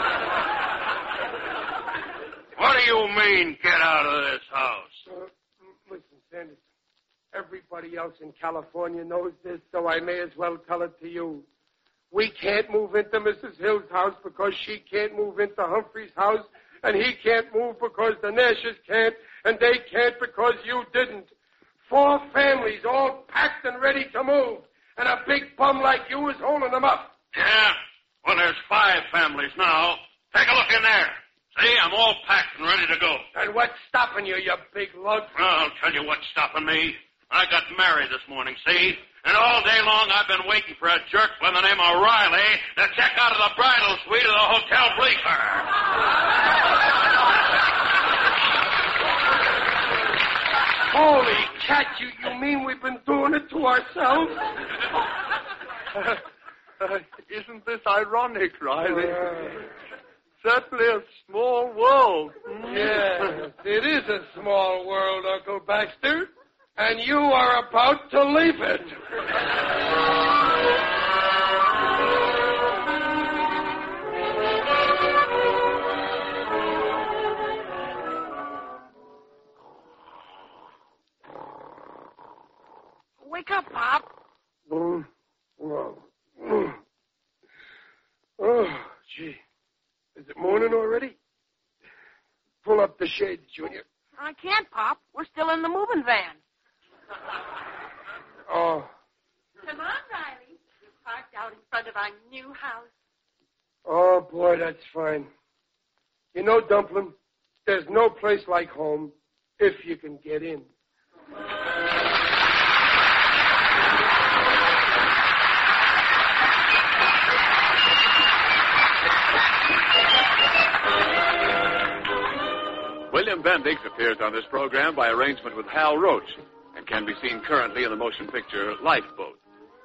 What do you mean, get out of this house? Uh, m- listen, Sanderson. Everybody else in California knows this, so I may as well tell it to you. We can't move into Mrs. Hill's house because she can't move into Humphrey's house, and he can't move because the Nashes can't, and they can't because you didn't. Four families all packed and ready to move, and a big bum like you is holding them up. Yeah. Well, there's five families now. Take a look in there. See, I'm all packed and ready to go. And what's stopping you, you big lug? Well, I'll tell you what's stopping me. I got married this morning, see? And all day long I've been waiting for a jerk by the name of Riley to check out of the bridal suite of the Hotel Bleecker. Holy cat, you, you mean we've been doing it to ourselves? Uh, isn't this ironic, Riley? Yeah. Certainly a small world. Hmm. Yes, it is a small world, Uncle Baxter, and you are about to leave it. Wake up, Pop. Hmm. Oh, gee. Is it morning already? Pull up the shades, Junior. I can't, Pop. We're still in the moving van. Oh, Come on, Riley. We're parked out in front of our new house. oh boy, that's fine. You know, Dumpling, there's no place like home if you can get in. William Bendix appears on this program by arrangement with Hal Roach and can be seen currently in the motion picture Lifeboat.